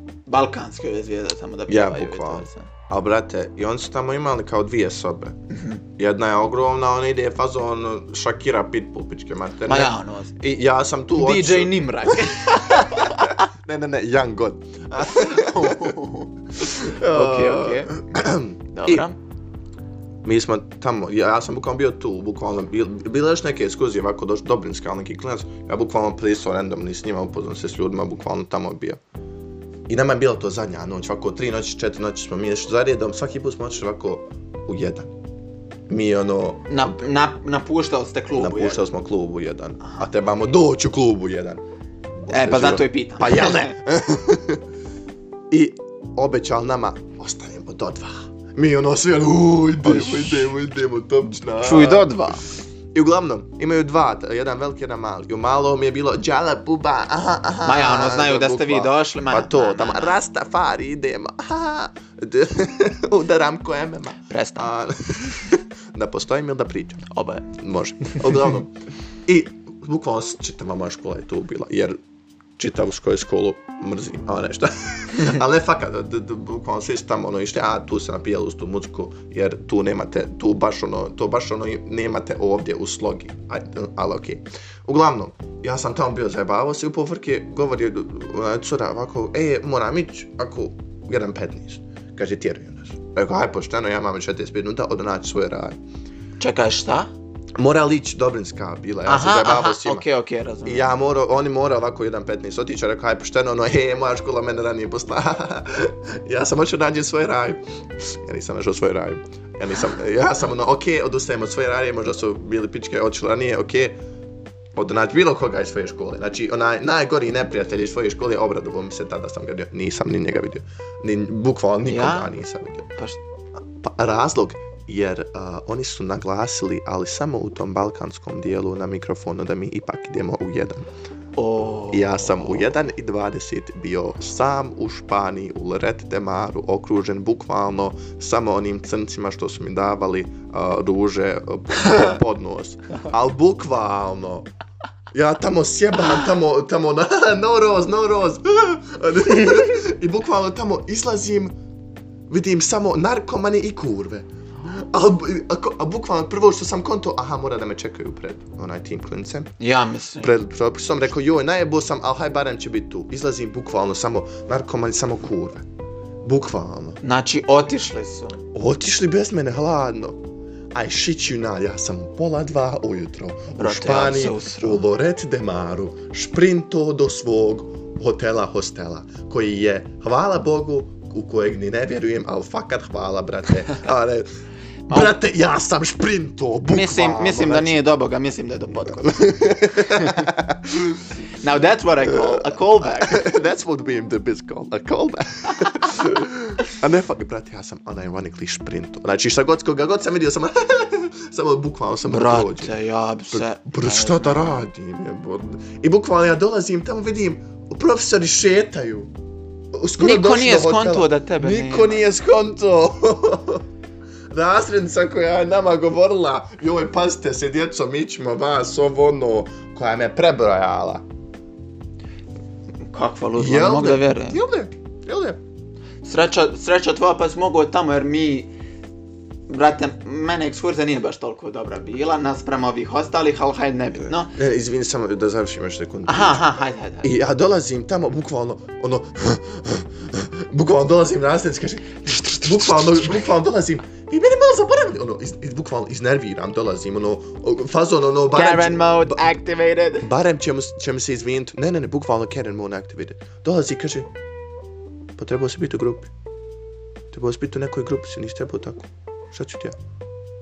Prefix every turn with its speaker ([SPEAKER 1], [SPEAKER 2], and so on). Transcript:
[SPEAKER 1] balkanske ove zvijezde samo da
[SPEAKER 2] Ja,
[SPEAKER 1] pjevaju. i to
[SPEAKER 2] bukvalno.
[SPEAKER 1] sve.
[SPEAKER 2] A brate, i oni su tamo imali kao dvije sobe. Jedna je ogromna, ona ide fazon Shakira Pitbull, pičke materne.
[SPEAKER 1] Ma ja, ono,
[SPEAKER 2] I ja sam tu
[SPEAKER 1] DJ Nimrak.
[SPEAKER 2] Ne, ne, ne, Young God.
[SPEAKER 1] Okej, okej. Dobro.
[SPEAKER 2] Mi smo tamo, ja, ja sam bukvalno bio tu, bukvalno, bil, bila je još neke ekskurzije, ovako došli Dobrinska, ali neki klinac, ja bukvalno pristao randomni s njima, upoznam se s ljudima, bukvalno tamo bio. I nama je bila to zadnja noć, ovako tri noći, četiri noći smo mi nešto za redom, svaki put smo otišli ovako u jedan. Mi ono,
[SPEAKER 1] Na, na, napuštao ste klub.
[SPEAKER 2] Napuštali smo klub u jedan, a trebamo doći u klub u jedan.
[SPEAKER 1] E, pa zato i pitam.
[SPEAKER 2] Pa jel ne? I obećal nama, ostanemo do dva. Mi ono svi ono, "U, idemo, idemo, idemo, topčna.
[SPEAKER 1] Čuj do dva.
[SPEAKER 2] I uglavnom, imaju dva, t- jedan veliki, jedan mali. I u malom je bilo, džala buba, aha, aha.
[SPEAKER 1] Ma ja, ono, znaju da ste vi
[SPEAKER 2] bukva.
[SPEAKER 1] došli, ma.
[SPEAKER 2] Pa
[SPEAKER 1] ma,
[SPEAKER 2] to,
[SPEAKER 1] ma,
[SPEAKER 2] tamo,
[SPEAKER 1] ma.
[SPEAKER 2] Rastafari, idemo, aha. D- Udaram ko MMA.
[SPEAKER 1] Prestan.
[SPEAKER 2] A, da postojim ili da pričam?
[SPEAKER 1] Oba je.
[SPEAKER 2] Može. Uglavnom. I bukvalno s- čitava moja škola je tu bila, jer čitavu školu, školu mrzim, ali nešto. ali ne fakat, d- d- bukvalno svi su tamo ono išli, a tu se napijali uz tu mucku, jer tu nemate, tu baš ono, to baš ono i- nemate ovdje u slogi, a, ali okej. Uglavnom, ja sam tamo bio zajebavao se, i u povrke govori ona cura ovako, e, moram ići, ako, 1.15, kaže, tjeruju nas. Rekao, aj pošteno, ja imam 45 minuta, odo naći svoj raj.
[SPEAKER 1] Čekaj, šta?
[SPEAKER 2] Mora lić Dobrinska bila, ja sam
[SPEAKER 1] aha, aha,
[SPEAKER 2] zajebavao s njima.
[SPEAKER 1] okej, okej,
[SPEAKER 2] I
[SPEAKER 1] razumijem.
[SPEAKER 2] ja morao, oni morao ovako 1.15 otići, rekao, aj pošteno, ono, he, moja škola mene ranije posla. ja sam hoću nađem svoj raj. Ja nisam našao svoj raj. Ja nisam, ja sam ono, okej, odustajem od svoje raje, možda su bili pičke otišli ranije, okej. Od naći bilo koga iz svoje škole. Znači, onaj najgori neprijatelj iz svoje škole, obradovo mi se tada sam ga vidio. Nisam ni njega vidio. Ni, bukvalno nikoga
[SPEAKER 1] Ja?
[SPEAKER 2] nisam vidio.
[SPEAKER 1] Pa šta?
[SPEAKER 2] Pa, razlog, jer uh, oni su naglasili, ali samo u tom balkanskom dijelu na mikrofonu da mi ipak idemo u jedan.
[SPEAKER 1] O,
[SPEAKER 2] I Ja sam u 1.20 bio sam u Španiji, u Lorette de Maru, okružen bukvalno samo onim crncima što su mi davali uh, ruže uh, po- pod nos. Al bukvalno, ja tamo sjebam, tamo, tamo, na, no roz, no roz. I bukvalno tamo izlazim, vidim samo narkomane i kurve. Al, bu- a, ko- a bukvalno prvo što sam konto, aha, mora da me čekaju pred onaj tim klincem
[SPEAKER 1] Ja mislim.
[SPEAKER 2] pred propisom, rekao joj najebo sam, ali haj barem će biti tu. Izlazim bukvalno samo narkoman i samo kurve. Bukvalno.
[SPEAKER 1] Znači, otišli su.
[SPEAKER 2] Otišli bez mene hladno. Aj shit you not, ja sam u pola dva ujutro u
[SPEAKER 1] Brate, ja
[SPEAKER 2] Španiji,
[SPEAKER 1] se usrao.
[SPEAKER 2] u Loret de Maru, šprinto do svog hotela hostela, koji je, hvala Bogu, u kojeg ni ne vjerujem, ali fakat hvala, brate. Ale,
[SPEAKER 1] Ma-
[SPEAKER 2] brate, ja sam šprinto, bukvalno.
[SPEAKER 1] Pa Mislim, mislim da
[SPEAKER 2] znači,
[SPEAKER 1] nije do Boga, mislim da je do potkova. Now that's what I call a callback.
[SPEAKER 2] That's what being the biz called a callback. a ne fuck, brate, ja sam unironically šprinto. Znači šta god, koga god sam vidio, sam samo bukvalno sam prođen.
[SPEAKER 1] Brate, ja bi se...
[SPEAKER 2] Br, šta da radim, jebod. I bukvalno ja dolazim, tamo vidim, profesori šetaju. Skoro
[SPEAKER 1] Niko
[SPEAKER 2] došli
[SPEAKER 1] nije
[SPEAKER 2] do hotela.
[SPEAKER 1] skontuo da tebe
[SPEAKER 2] Niko
[SPEAKER 1] nema.
[SPEAKER 2] nije skonto. Razrednica koja je nama govorila, joj, pazite se, djeco, mi ćemo vas, ovo, ono, koja me prebrojala.
[SPEAKER 1] Kakva ludla, ne mogu da vjerujem.
[SPEAKER 2] Jel ne? Jel ne?
[SPEAKER 1] Sreća, sreća tvoja pa si mogao tamo jer mi Brate, mene ekskurzija nije baš toliko dobra bila, naspram ovih ostalih, ali hajde nebitno.
[SPEAKER 2] Ne, izvini samo da završim još sekundu.
[SPEAKER 1] Aha, aha, hajde, hajde. hajde.
[SPEAKER 2] E. I ja dolazim tamo, bukvalno, ono, bukvalno dolazim na nastavnicu, kaže, bukvalno, bukvalno dolazim, i mene malo zaboravili, ono, iz, iz, bukvalno iznerviram, dolazim, ono, o, fazon, ono,
[SPEAKER 1] Karen
[SPEAKER 2] barem,
[SPEAKER 1] mode activated.
[SPEAKER 2] barem ćemo, ćemo se izviniti, ne, ne, ne, bukvalno Karen Moon activated. Dolazi i kaže, pa trebao si biti u grupi. Trebao si biti u nekoj grupi, si nisi trebao tako. Šta ću ti ja?